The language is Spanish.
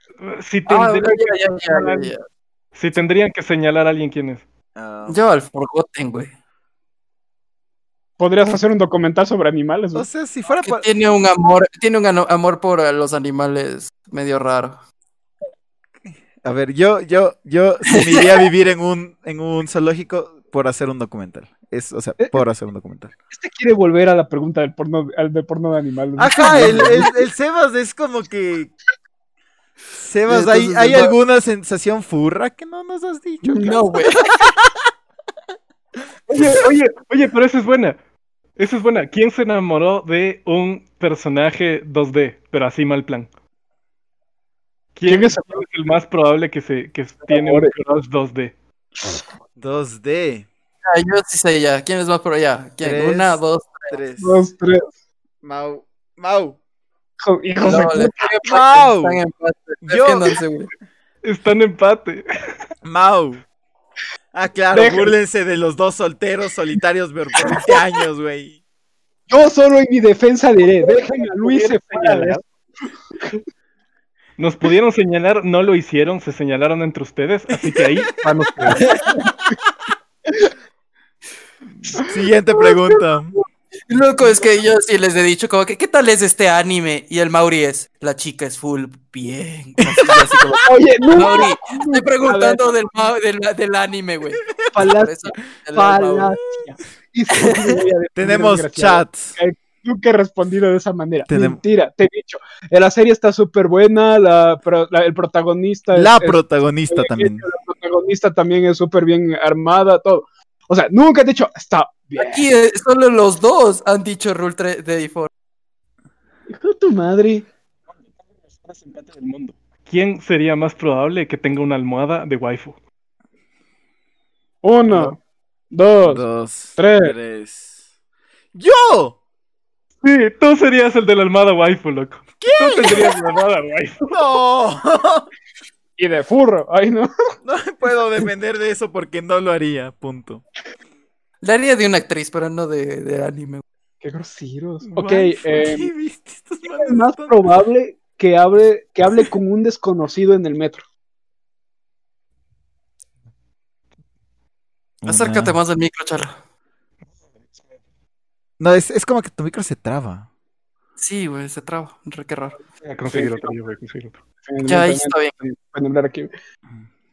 Si Ah, tendrían, ya, ya, ya, ya, ya. si tendrían que señalar a alguien quién es. Ah, Yo al Forgotten, güey. Podrías hacer un documental sobre animales. ¿no? o sea, si fuera Que pa- tiene un amor, tiene un ano- amor por eh, los animales medio raro. A ver, yo, yo, yo sí me iría a vivir en un, en un zoológico por hacer un documental. Es, o sea, por hacer un documental. Este quiere volver a la pregunta del porno, al de porno de animales. ¿no? Ajá, el, el- el Sebas es como que. Sebas, ¿hay, Entonces, hay no- alguna sensación furra que no nos has dicho? No, güey. Oye, oye, oye, pero esa es buena. Esa es buena. ¿Quién se enamoró de un personaje 2D, pero así mal plan? ¿Quién, ¿Quién es el- quién es el más probable que se que tiene un enamore? crush 2D? 2D, Ya, Ah, yo sí sé ya. ¿Quién es más por allá? ¿Quién? Tres. Una, dos. 3. Dos, tres. Mau. Mau. hijo- Hijos No, de le- Mau. Están en empate. Yo- Defiéndanse, güey. Está en empate. Mau. Ah, claro, Deja- búrlense de los dos solteros solitarios de 20 años, güey. Yo solo en mi defensa diré, dejen a Luis se fuera de esto. Nos pudieron señalar, no lo hicieron, se señalaron entre ustedes, así que ahí van ustedes. Siguiente pregunta. Loco, es que yo sí les he dicho, como que, ¿qué tal es este anime? Y el Mauri es, la chica es full bien. Así, así como, Oye, no, Mauri, estoy preguntando del, ma- del, del anime, güey. Por palacio, eso, el Mauri. palacia. Y sí, sí, voy a decir, Tenemos desgraciado. chats. Nunca he respondido de esa manera. Tenem- Mentira, te he dicho. eh, La serie está súper buena, la, pro- la- el protagonista. es- La es- protagonista también. La protagonista también es súper bien armada, todo. O sea, nunca te he dicho, está bien. Aquí eh, solo los dos han dicho Rule 3 de 4. Hijo de tu madre. ¿Quién sería más probable que tenga una almohada de waifu? Uno, dos. Dos. tres. tres. ¡Yo! Sí, tú serías el de la almohada waifu, loco. Tú tendrías la almohada waifu. ¡No! Y de furro, ay no. No me puedo defender de eso porque no lo haría. Punto. La haría de una actriz, pero no de, de anime. Qué groseros. Guau, Ok, ¿por eh. qué viste estos es manes más tan- probable que hable, que hable con un desconocido en el metro. Acércate Una- más al micro, Chalo. No, es, es como que tu micro se traba. Sí, güey, se traba. Re- Qué raro. Voy a conseguir otro, yo voy a conseguir otro. Ya, ahí está bien. Pueden hablar aquí. Ah,